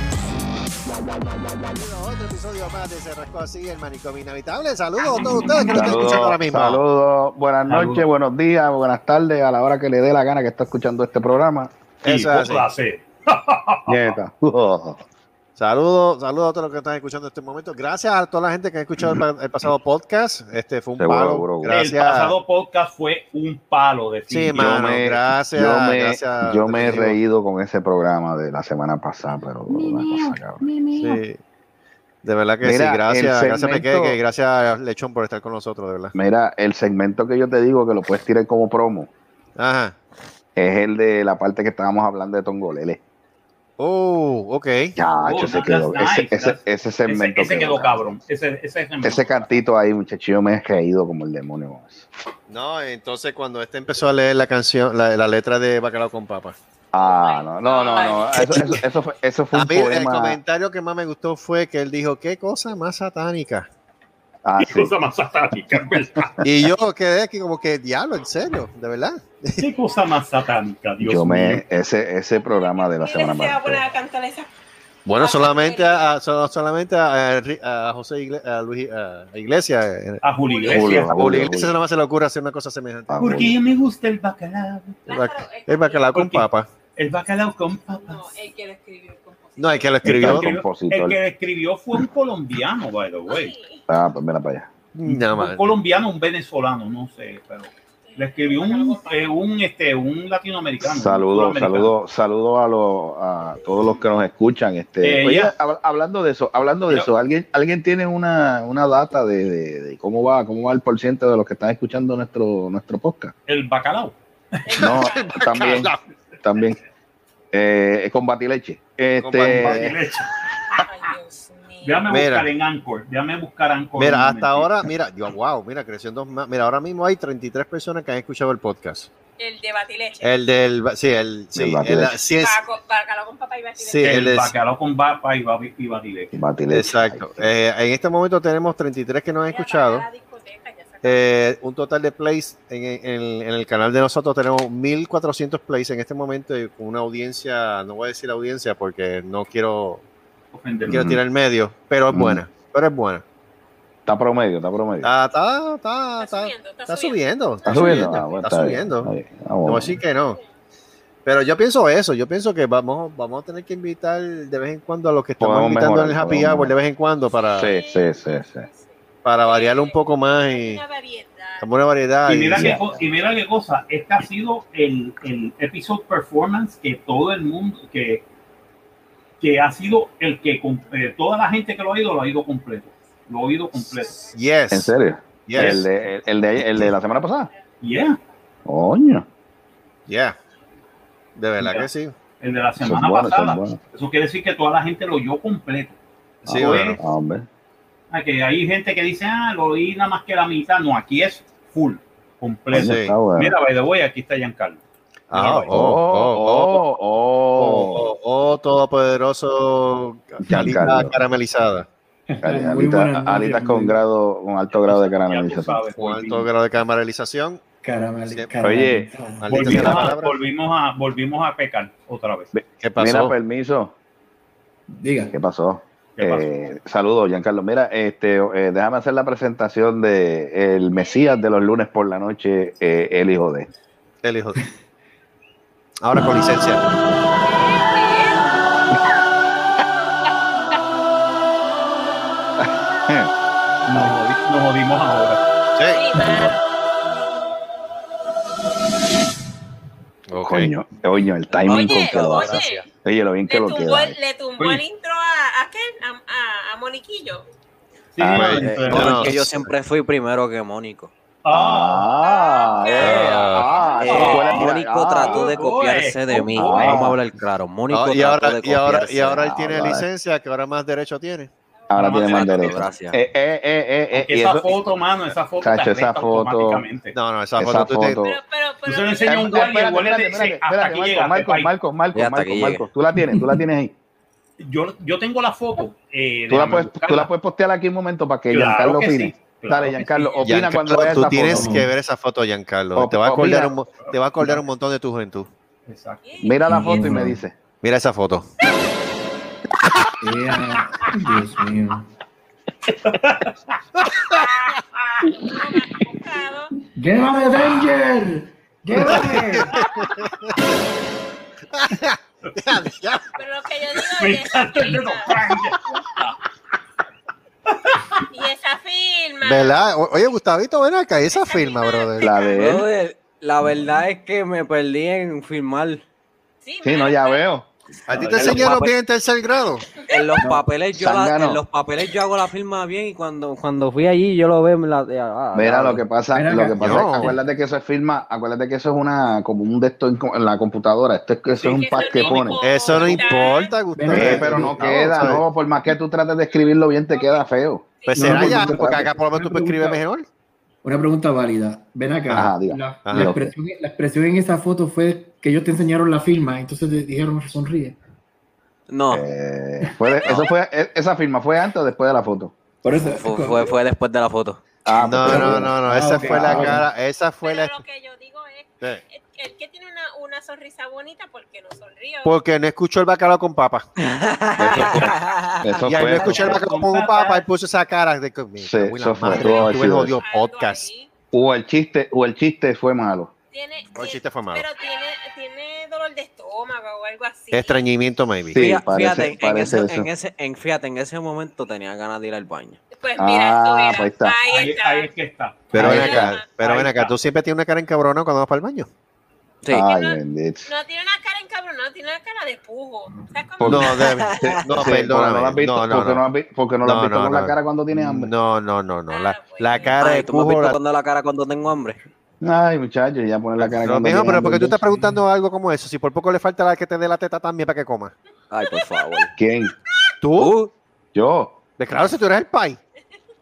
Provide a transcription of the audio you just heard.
Otro episodio más de Se Rascó Así, el manicomio inhabitable. Saludos a todos ustedes que nos están escuchando ahora mismo. Saludos, buenas noches, buenos días, buenas tardes, a la hora que le dé la gana que está escuchando este programa. Eso es así. Saludos, saludos a todos los que están escuchando en este momento. Gracias a toda la gente que ha escuchado el, pa- el pasado podcast. Este fue un Seguro, palo. seguro. Gracias. El pasado podcast fue un palo de Sí, fin. mano, me- gracias. yo me, gracias, yo me he reído con ese programa de la semana pasada, pero una cosa cabrón. Sí. De verdad que Mira, sí. Gracias, gracias segmento- Peque, gracias Lechón por estar con nosotros, de verdad. Mira, el segmento que yo te digo que lo puedes tirar como promo Ajá. es el de la parte que estábamos hablando de Tongolele. Oh, ok. Ya, Oh, se quedó. nice, ese, ese, ese Ese, segmento ese quedó cabrón. Ese, ese, Ese cantito ahí, muchachillo, me he reído como el demonio. No, entonces cuando este empezó a leer la canción, la, la letra de Bacalao con Papa. Ah, no, no, no, no. Eso, eso, eso fue, eso fue A un mí el comentario que más me gustó fue que él dijo, qué cosa más satánica. Ah, Qué sí. cosa más satánica, ¿verdad? Y yo quedé aquí como que, diablo, en serio, de verdad. Qué cosa más satánica, Dios Yo mío. me, ese, ese programa de la ¿Quién semana se va a poner pasada. a cantar esa? Bueno, Ah, solamente a, so- solamente a, a José Igle- a Luis, a Iglesias. eh, A Julio Julio, Iglesias. A Julio Iglesias nada más se le ocurre hacer una cosa semejante. Porque Julio. a mí me gusta el bacalao. El, bac- el bacalao con papa. El bacalao con papas. No, el que lo escribió. No, el que lo El que, escribió. El escribió- compositor. el que lo escribió fue un colombiano, by the way. Ah, pues mira para allá. Nada un colombiano, un venezolano, no sé, pero le escribió un, eh, un, este, un latinoamericano. Saludos, saludos, saludos a, los, a todos los que nos escuchan. Este, Eh, oye, hab- hablando de eso, hablando de eso, ¿alguien, alguien tiene una, una data de, de- de cómo va, cómo va el porciento de los que están escuchando nuestro, nuestro podcast? El bacalao. No, también, también. Eh, con batileche. Este, Batileche. Ay, Dios mío. Déjame Mira. buscar en Anchor. Déjame buscar Anchor. Mira, hasta ahora, mira, yo, wow, mira, creciendo más. Mira, ahora mismo hay 33 personas que han escuchado el podcast. El de Batileche. El del, sí, el, sí, el, batileche. sí, es, Bacalao con papá y Batileche. Sí, El es- bacalao con papa y, batileche. batileche. exacto. Eh, en este momento tenemos 33 que nos han Mira, escuchado. para Eh, un total de plays en, en- en el canal de nosotros tenemos 1400 plays en este momento y con una audiencia, no voy a decir audiencia porque no quiero, Ofenderme. quiero tirar el medio, pero es buena, pero es buena. Está promedio, está promedio. Está, está, está, Está está, subiendo, está está subiendo. subiendo, ¿Está subiendo? Ah, bueno, está está bien, subiendo. está bien. Ah, No voy a bueno. decir que no. Pero yo pienso eso, yo pienso que vamos, vamos a tener que invitar de vez en cuando a los que estamos Podemos invitando en el Happy Hour de vez en cuando para, Sí, sí, sí, sí. Para variar un poco más y Una variedad. como una variedad. Y mira, qué, co- y mira qué cosa, este ha sido el, el episode performance que todo el mundo, que, que ha sido el que eh, toda la gente que lo ha ido, lo ha ido completo. Lo ha oído completo. Yes. ¿En serio? Yes. El, de, el, de, el de la semana pasada. Yeah, Coño. Yeah. De verdad que sí. el de la semana buenos, pasada. buenos. Eso quiere decir que toda la gente lo oyó completo. Sí, Ah, bueno. ah, hombre. Ah, que hay gente que dice, ah, lo oí nada más que la mitad. No, aquí es full, completo. Sí. está bueno. Mira, by the way, aquí está Giancarlo. Ah, oh, oh, oh, oh, oh. oh, oh, todopoderoso calidad caramelizada. Alitas con grado, con alto grado de caramelización. Con alto grado de caramelización. Caramel, Sí. Oye, volvimos, a, volvimos a pecar otra vez. ¿Qué pasó? Mira, permiso. Diga. ¿Qué pasó? Eh, saludos, Giancarlo. Mira, este, eh, déjame hacer la presentación de el Mesías de los lunes por la noche, eh, el hijo de. El hijo de- Ahora con licencia. Nos, nos jodimos ahora. Sí. Sí, mano. Ok. Coño, coño, el timing Oye, con que lo oye, hace. Oye, lo bien que le lo tumbó, queda. el- le tumbó el intro a, quién? A, a, a Moniquillo. Sí, Ah, eh, pero- no, Porque yo siempre fui primero que Mónico. Ah, Ah, eh, ah, Eh, Mónico ah, trató de boy, copiarse de mí. Vamos a hablar claro. Mónico Ah, y, trató ahora, de y, ahora, copiarse y ahora él tiene Ah, vale. licencia, que ahora más derecho tiene. Ahora tiene más Gracias, derecho. Gracias. Eh, eh, eh, eh, eh, esa eso- foto, mano, esa foto Chacho, te esa foto-. No, no, esa, Esa foto, tú te- foto- Pero, pero, Tú pero. se lo un guardia. Marcos, Marcos, Marcos, Marcos, Marcos, tú la tienes, tú la tienes ahí. Yo, yo tengo la foto. Eh, Tú la, puedes, tú la puedes postear aquí un momento para que Claro Giancarlo que opine. sí, Dale, Giancarlo, opina Giancarlo, cuando veas tú esa tienes foto. que ver esa foto, Giancarlo. Te va a acordar un, te va a acordar un montón de tu juventud. Exacto. Mira la foto y me dice. Mira esa foto. Yeah. Dios mío. Buscado. ¡Llévame, Pero lo que yo digo Me es esa encanta el dedo. firma. Y esa firma. ¿Verdad? Oye, Gustavito, ven acá, esa firma, brother. La de él. Brother, la verdad es que me perdí en firmar. Sí, Sí, no, ya veo. ¿A ti te enseñaron bien en tercer grado? En los papeles yo la- en los papeles yo hago la firma bien y cuando, cuando fui allí yo lo veo en la ah, Mira lo que pasa, Mira lo que pasa, No. acuérdate que eso es firma, acuérdate que eso es una como un de esto en, la computadora, esto es que eso es un que pack eso que pone. Eso no importa, Gustavo. Eh, pero no queda, no, por más que tú trates de escribirlo bien te queda feo. Pues No, será ya, porque acá por lo menos tú puedes escribir mejor. Una pregunta válida. Ven acá. Ajá, diga. la, Ajá. la expresión, la expresión en esa foto fue que ellos te enseñaron la firma, entonces te dijeron sonríe. No, Eh, fue de- eso fue, e- esa firma fue antes o después de la foto. Por eso. fue, fue, fue después de la foto. Ah, No, no, no, no, Ah, esa fue Ah, la ok. cara, esa fue la... Lo que yo digo es, Sí. el, el que tiene una, sonrisa bonita porque no sonríe. Porque no escuchó el bacalao con papa. Eso Y al no fue. escuchar el bacalao con papa, él puso esa cara de que... Sí, "Me cago en la eso fue, Algo podcast. ahí. O el chiste, o el chiste fue malo. Tiene, O el chiste fue malo. Pero tiene, tiene dolor de estómago o algo así. Estreñimiento, maybe. Sí, Fíjate, parece- en, parece ese, eso. en ese, en, fíjate, en ese momento tenía ganas de ir al baño. Pues mira, Ah, esto era. pues está. Ahí Ahí, está. ahí es que está. Pero Ahí ven acá, pero Ahí ven acá, tú siempre tienes una cara encabrona cuando vas para el baño. Sí. Ay, no- bendito. No tiene una cara encabronada, tiene una cara de pujo. No, no, perdóname. porque no lo has visto, No, no, porque no. no lo has visto no, con no. la cara cuando tiene hambre. No, no, no, no. La, Ah, pues. la cara Ay, de ¿tú me has pujo. visto la- la cara cuando tengo hambre? Ay, muchacho, ya poner la cara No, mijo, pero porque tú estás preguntando algo como eso. Si por poco le falta la que te dé la teta también para que coma. Ay, por favor. ¿Quién? ¿Tú? Yo. De claro, si tú eres el pai.